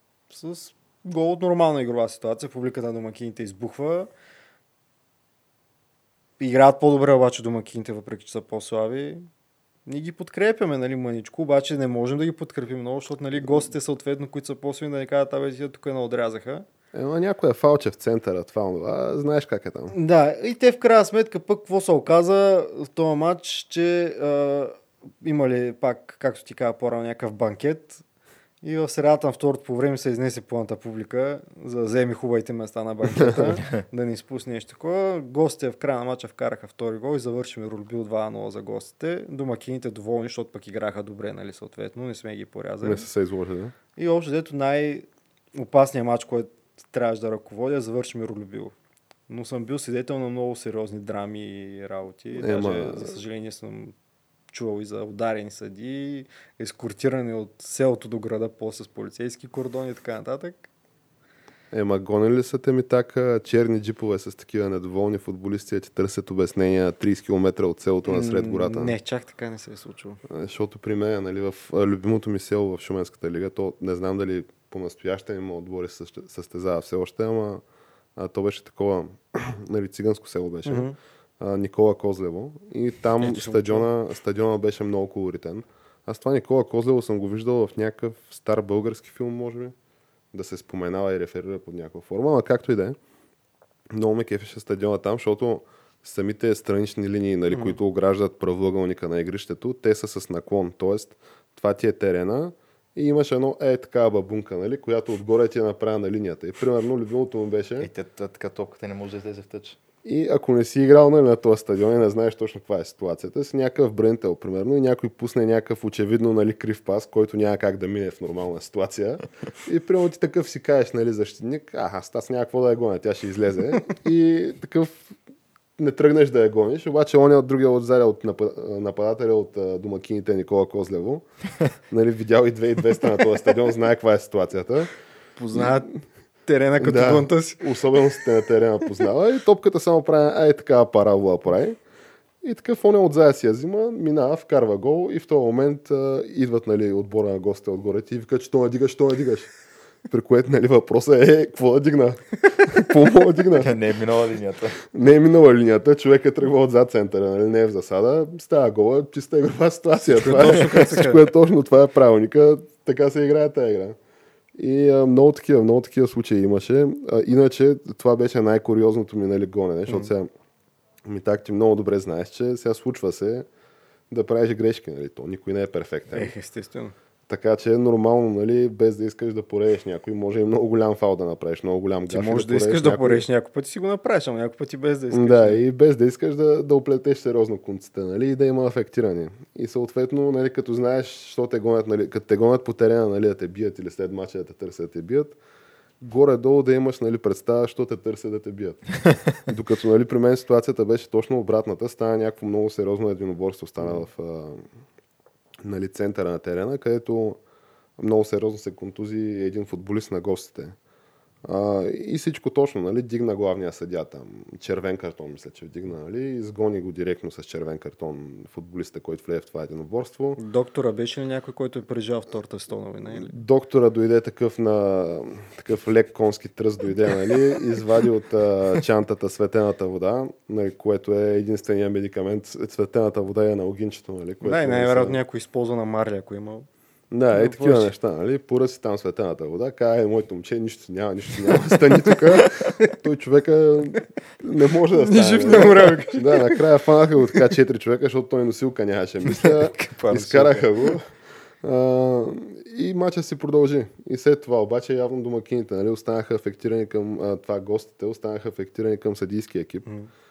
с гол от нормална игрова ситуация. Публиката на домакините избухва. Играят по-добре обаче домакините, въпреки че са по-слаби. Ние ги подкрепяме, нали, мъничко, обаче не можем да ги подкрепим много, защото нали, гостите съответно, които са по-силни, да ни кажат, абе, тук не отрязаха. Ема някой е фалче в центъра, това, онова. Знаеш как е там. Да, и те в крайна сметка пък какво се оказа в този матч, че а, имали пак, както ти каза по-рано, някакъв банкет и в средата на второто по време се изнесе пълната публика, за да вземе хубавите места на банкета, да не изпусне нещо такова. Гостите в края на матча вкараха втори гол и завършиме рулбил 2-0 за гостите. Домакините доволни, защото пък играха добре, нали, съответно, не сме ги порязали. Не са се изложили. И общо дето най-опасният матч, който трябваше да ръководя, завърши Миролюбилов. Но съм бил свидетел на много сериозни драми и работи. Ема- Даже, за съжаление, съм чувал и за ударени съди, ескортиране от селото до града, после с полицейски кордони и така нататък. Ема гонили ли са те ми така черни джипове с такива недоволни футболисти, ти търсят обяснения 30 км от селото насред гората? Не, чак така не се е случило. А, Защото при мен, нали, в любимото ми село в Шуменската лига, то не знам дали по-настояще има отбори състезава все още, ама а, то беше такова, нали, циганско село беше. Мгм. а, Никола Козлево. И там Ето съм стадиона, стадиона беше много колоритен. Аз това Никола Козлево съм го виждал в някакъв стар български филм, може би. Да се споменава и реферира под някаква форма, но както и да е. Много ме кефеше стадиона там, защото самите странични линии, нали, Мгм. които ограждат правоъгълника на игрището, те са с наклон. Тоест, това ти е терена и имаш едно е такава бабунка, нали, която отгоре ти е направена на линията. И примерно любимото му беше... И те, те, така топката не може да излезе в тъч. И ако не си играл нали, на този стадион и не знаеш точно каква е ситуацията, си някакъв брентел, примерно, и някой пусне някакъв очевидно нали, крив пас, който няма как да мине в нормална ситуация. И примерно ти такъв си кажеш, нали, защитник, а, аз аз няма какво да я гоня, тя ще излезе. И такъв не тръгнеш да я гониш, обаче он е от другия отзаря от напа- нападателя от домакините Никола Козлево. нали, видял и 2200 на този стадион, знае каква е ситуацията. Познават, Терена като Да. гонта си. особеностите на терена познава и топката само прави ай такава парабола прави. И такъв он отзад си я взима, минава, вкарва гол и в този момент а, идват нали, отбора на гостите отгоре ти и викат, що не дигаш, що не дигаш. При което нали, въпросът е, какво да дигна? Какво мога да дигна? Не е минала линията. Не е минала линията, човек е тръгва отзад центъра, нали, не е в засада, става гола, чиста игрова ситуация. Това е, как се всичко е точно, това е правилника, така се играе тази игра. И а, много такива, много такива случаи имаше. А, иначе това беше най-куриозното ми нали, гонене, защото сега ми так ти много добре знаеш, че сега случва се да правиш грешки, нали? То никой не е перфектен. Ех, естествено. Така че е нормално, нали, без да искаш да поредеш някой, може и много голям фал да направиш, много голям Ти гаф. и можеш да поредеш искаш да някой. пореш някой път си го направиш, ама някой път и без да искаш. Да, и без да искаш да, да оплетеш сериозно конците, нали, и да има афектиране. И съответно, нали, като знаеш, що те гонят, нали, като те гонят по терена, нали, да те бият или след мача да те търсят да те бият, горе-долу да имаш нали, представа, що те търсят да те бият. Докато нали, при мен ситуацията беше точно обратната, стана някакво много сериозно единоборство, стана в нали, центъра на терена, където много сериозно се контузи един футболист на гостите. А, и всичко точно, нали, дигна главния съдя там, червен картон, мисля, че вдигна, нали, изгони го директно с червен картон футболиста, който влезе в това единоборство. Доктора беше ли някой, който е прежал Втората световна война? Или? Доктора дойде такъв на такъв лек конски тръст дойде, нали, извади от а, чантата светената вода, нали, което е единствения медикамент. Светената вода е на огинчето, нали, което Да, е най-вероятно са- някой използва на марля, ако е имал. Да, е такива неща, нали? Поръси там светената вода, каза, е, моето момче, нищо няма, нищо няма, стани тук. Той човека не може да стане. жив, нали? не умря, Да, накрая фанаха го така четири човека, защото той носилка нямаше, мисля. Изкараха го. А, и матча си продължи. И след това обаче явно домакините нали, останаха афектирани към а, това гостите, останаха афектирани към съдийски екип,